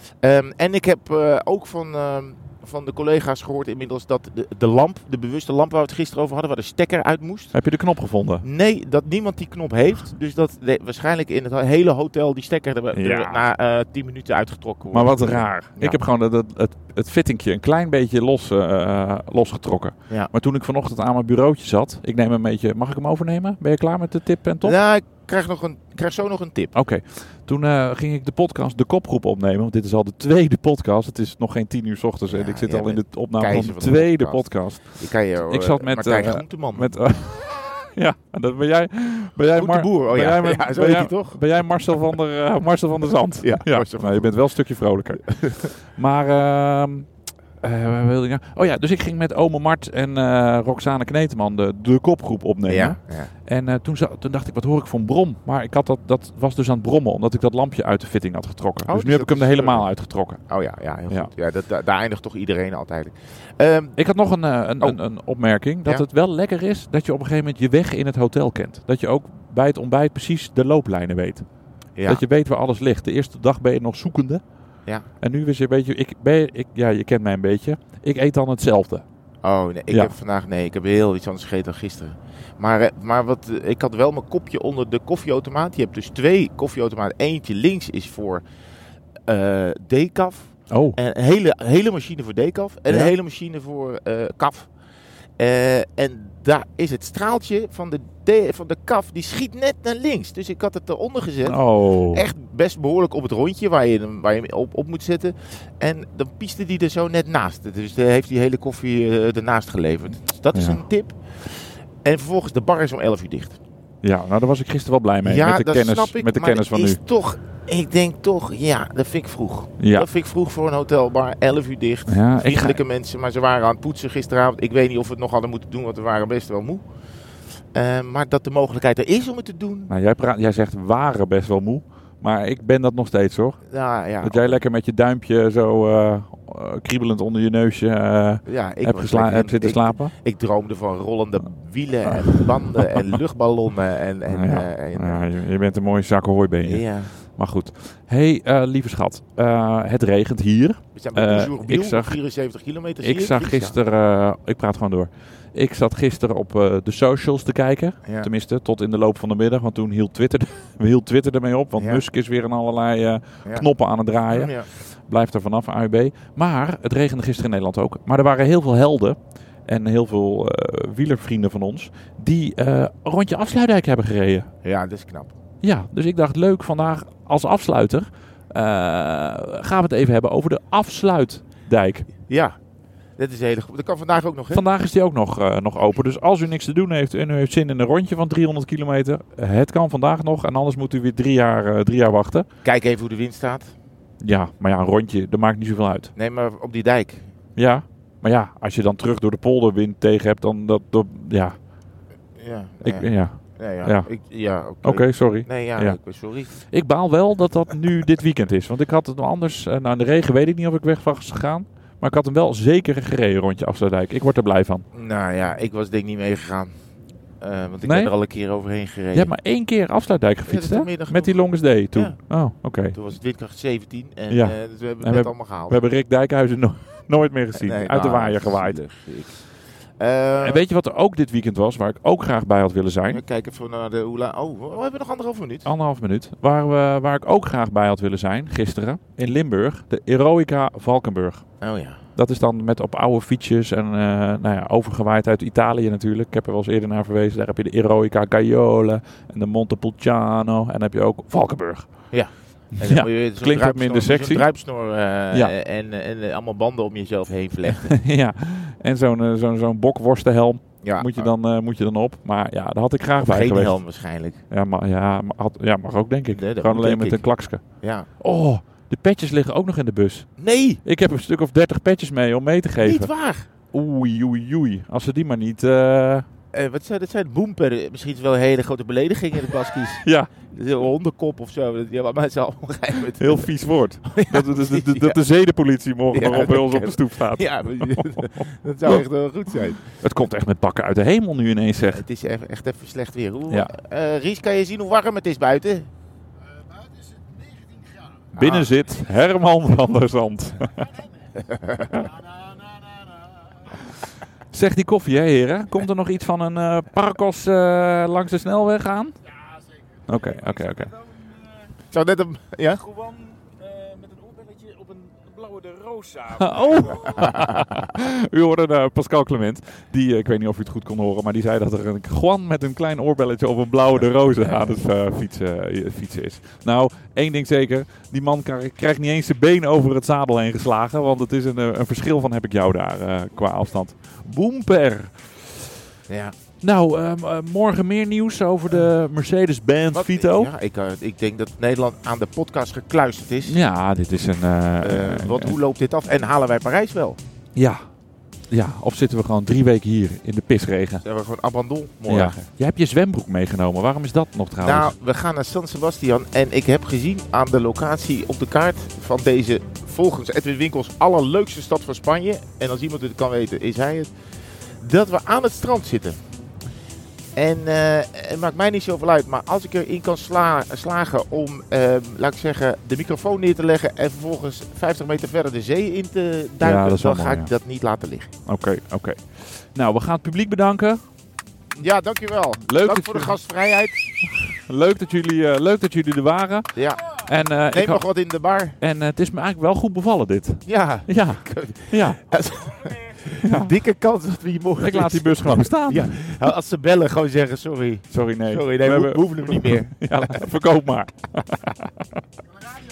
Ehm, en ik heb eh, ook van, ehm, van de collega's gehoord inmiddels dat de, de lamp, de bewuste lamp waar we het gisteren over hadden, waar de stekker uit moest. heb je de knop gevonden? Nee, dat niemand die knop heeft. Dus dat de- waarschijnlijk in het hele hotel die stekker er, er Ja. na eh 10 minuten uitgetrokken Maar wordt. wat raar. Ja. Ik heb gewoon het, het, het fittingje een klein beetje los, eh, losgetrokken. Ja. Maar toen ik vanochtend aan mijn bureautje zat, ik neem een beetje. Mag ik hem overnemen? Ben je klaar met de tip en top? Ja, Nou, ik krijg, nog een, ik krijg zo nog een tip. Oké, toen eh, ging ik de podcast, de kopgroep opnemen. Want dit is al de tweede podcast. Het is nog geen tien uur 's ochtends en Ja, ik zit jij al in de bent opname van de keizer van de tweede podcast. podcast. Ik, kan je, Ik zat met, Martijn eh, Groenteman. Met, eh, ja, dat ben jij. Ben jij Goed de boer, oh ben ja. jij, maar- Ja, zo ben heet jij- hij toch? Ben jij Marcel van der, eh, Marcel van der Zand? Ja, Marcel van Nou, je bent wel een stukje vrolijker. maar, ehm eh, waar wilde ik nou? Oh ja, dus ik ging met Ome Mart en eh Roxane Kneteman de, de kopgroep opnemen. ja, ja. En eh, toen, za- toen dacht ik, wat hoor ik van brom? Maar ik had dat, dat was dus aan het brommen, omdat ik dat lampje uit de fitting had getrokken. Oh, dus nu dus heb ik hem dat er is, helemaal eh, uitgetrokken. Oh ja, ja heel Ja. goed. Ja, dat, daar, daar eindigt toch iedereen altijd. Ehm, Ik had nog een, eh, een, Oh. een, een opmerking. Dat Ja? het wel lekker is dat je op een gegeven moment je weg in het hotel kent. Dat je ook bij het ontbijt precies de looplijnen weet. ja. Dat je weet waar alles ligt. De eerste dag ben je nog zoekende. Ja. En nu is je een beetje... Ik ben, ik, ja, je kent mij een beetje. Ik eet dan hetzelfde. Oh nee, ik Ja. heb vandaag nee, ik heb heel iets anders gegeten dan gisteren. Maar, eh, maar wat, eh, ik had wel mijn kopje onder de koffieautomaat. Je hebt dus twee koffieautomaten. Eentje links is voor eh decaf. Oh, En Een hele, hele machine voor decaf en Ja. een hele machine voor eh kaf. Eh, en daar is het straaltje van de, de, van de kaf, die schiet net naar links. Dus ik had het eronder gezet. oh. Echt best behoorlijk op het rondje waar je hem, waar je hem op, op moet zetten. En dan pieste die er zo net naast. Dus eh, heeft die hele koffie eh, ernaast geleverd. Dus dat is Ja. een tip. En vervolgens, de bar is om 11 uur dicht. Ja, nou daar was ik gisteren wel blij mee. met de kennis, met de maar kennis het van nu. is toch, ik denk toch, ja, dat vind ik vroeg. Ja. Dat vind ik vroeg voor een hotelbar, 11 uur dicht. Ja, ik ga, Vriendelijke mensen, maar ze waren aan het poetsen gisteravond. Ik weet niet of we het nog hadden moeten doen, want we waren best wel moe. Eh, maar dat de mogelijkheid er is om het te doen. nou, jij, praat, jij zegt waren best wel moe. Maar ik ben dat nog steeds hoor. Ja, ja. Dat jij lekker met je duimpje zo eh, eh, kriebelend onder je neusje eh ja ik hebt, was gesla- lekker- hebt zitten ik- slapen. Ik droomde van rollende wielen en banden en luchtballonnen en... en, Nou ja. eh, en- Ja, je, je bent een mooie zak hooibenje. ja. Maar goed. hey, eh, lieve schat. eh, het regent hier. We zijn bij Eh, Bonjour ik Biel, zag- 74 kilometer. zie ik je? zag Ja. gisteren... eh, ik praat gewoon door. Ik zat gisteren op eh, de socials te kijken. Ja. Tenminste, tot in de loop van de middag. Want toen hield Twitter, hield Twitter ermee op. Want Ja. Musk is weer aan allerlei eh, Ja. knoppen aan het draaien. Ja. Blijft er vanaf, AUB. Maar het regende gisteren in Nederland ook. Maar er waren heel veel helden en heel veel eh, wielervrienden van ons... die eh rond je afsluitdijk hebben gereden. ja, dat is knap. Ja, dus ik dacht leuk vandaag als afsluiter... eh, gaan we het even hebben over de afsluitdijk. Ja, dat is heel goed. Dat kan vandaag ook nog, hè? Vandaag is die ook nog, eh, nog open. Dus als u niks te doen heeft en u heeft zin in een rondje van 300 kilometer... het kan vandaag nog en anders moet u weer drie jaar, eh, drie jaar wachten. Kijk even hoe de wind staat. Ja, maar ja, een rondje, dat maakt niet zoveel uit. Nee, maar op die dijk. Ja, maar ja, als je dan terug door de polder wind tegen hebt, dan dat, dat- ja, Ja, ik, ja. Nee, ja. Ja. Ik, ja oké. oké, sorry. Nee, ja, Ja. ik ben sorry. Ik baal wel dat dat nu dit weekend is, want ik had het anders, eh, nou in de regen weet ik niet of ik weg was gegaan, maar ik had hem wel zeker gereden rondje Afsluitdijk. Ik word er blij van. Nou ja, ik was denk ik niet meegegaan. Eh, want ik Nee? ben er al een keer overheen gereden. Je hebt maar één keer Afsluitdijk Ja, dat gefietst, is hè? vanmiddag Met die nog. Longest Day toen. Oh, oké. Toen was het windkracht 17 en Ja. eh, dus we hebben En het we- net allemaal gehaald. We hebben Rick Dijkhuizen no- nooit meer gezien, Nee, uit de nou, waaier gewaaid. zielig. Ik- Eh, En weet je wat er ook dit weekend was, waar ik ook graag bij had willen zijn? we kijken even naar de Oela. Oh, we hebben nog anderhalf minuut. Anderhalf minuut. Waar, we, waar ik ook graag bij had willen zijn, gisteren, in Limburg, de Eroica Valkenburg. Oh ja. Dat is dan met op oude fietsjes en eh, nou ja, overgewaaid uit Italië natuurlijk. Ik heb er wel eens eerder naar verwezen. Daar heb je de Eroica Gaiole en de Montepulciano. En dan heb je ook Valkenburg. En Ja, moet je zo'n klinkt wat minder druipsnor- zo'n sexy. druipsnor eh, Ja. en, en, eh, allemaal banden om jezelf heen verleggen. ja. En zo'n eh, zo'n zo'n bokworstenhelm Ja, moet, je dan, eh, moet je dan op. Maar ja, daar had ik graag bij Geen geweest. helm waarschijnlijk. Ja, maar, ja, maar had- ja, mag ook denk ik. Nee, dat Gewoon moet, alleen met denk een ik. klakske. Ja. Oh, de petjes liggen ook nog in de bus. Nee, Ik heb een stuk of 30 petjes mee om mee te niet geven. waar. Oei, oei, oei. Als ze die maar niet... eh, eh, wat zijn dat? Zijn boemperren. eh, Misschien is het wel een hele grote belediging in de Baskisch. Ja, Dat is een hondenkop of zo. Dat- Ja, maar het is allemaal geheim. heel vies woord. dat, dat, dat- dat- dat de zedenpolitie morgen Ja, nog op bij dat ons op de ken- stoep staat. Ja, dat zou echt wel goed zijn. Het komt echt met bakken uit de hemel nu ineens, zeg. Het is e- echt even slecht weer. Hoe, Ja. eh, Ries, kan je zien hoe warm het is buiten? Eh, buiten is het 19 graden. Binnen Ah. zit Herman van der Zand. Na, na, na, na, na. Zeg die koffie, hè, heren. Komt er nog iets van een eh Parkos eh, langs de snelweg aan? Ja, zeker. Oké, oké, oké. Dan eh, Ik zou net een... Ja? gewoon eh, met een oorbelletje op een blauwe de roos Oh! u hoorde eh, Pascal Clement. Die, eh, ik weet niet of u het goed kon horen, maar die zei dat er een Juan met een klein oorbelletje op een blauwe de roze aan het eh, fietsen, eh, fietsen is. Nou, één ding zeker. Die man kar- krijgt niet eens zijn been over het zadel heen geslagen. Want het is een, eh, een verschil van heb ik jou daar eh, qua afstand. Boemper! Ja. Nou, ehm, eh, morgen meer nieuws over de Mercedes-Benz Wat- Vito. Ja. Ja, ik, eh, ik denk dat Nederland aan de podcast gekluisterd is. dit is een... eh, Eh, een- want hoe loopt dit af? En halen wij Parijs wel? Ja. ja, of zitten we gewoon drie weken hier in de pisregen? Zijn we gewoon abandon Ja. morgen? Je hebt je zwembroek meegenomen. Waarom is dat nog trouwens? Nou, we gaan naar San Sebastian en ik heb gezien aan de locatie op de kaart van deze volgens Edwin Winkels allerleukste stad van Spanje. En als iemand het kan weten, is hij het. Dat we aan het strand zitten. En eh, het maakt mij niet zoveel uit, maar als ik erin kan sla- slagen om, eh, laat ik zeggen, de microfoon neer te leggen en vervolgens 50 meter verder de zee in te duiken, dat is wel dan ga mooi, ik ja. dat niet laten liggen. Oké, oké. Nou, we gaan het publiek bedanken. Ja, dankjewel. Leuk dat Dank voor de je- gastvrijheid. Leuk dat jullie, eh, leuk dat jullie er waren. Ja, En, eh, ik neem ho- nog wat in de bar. en eh, het is me eigenlijk wel goed bevallen dit. Ja. Ja, ja. Dikke kans dat we hier morgen... ik laat die bus gewoon staan. Ja, als ze bellen, gewoon zeggen sorry. Sorry, nee. Sorry, nee, we, hebben- we hoeven hem niet meer. Ja, verkoop maar.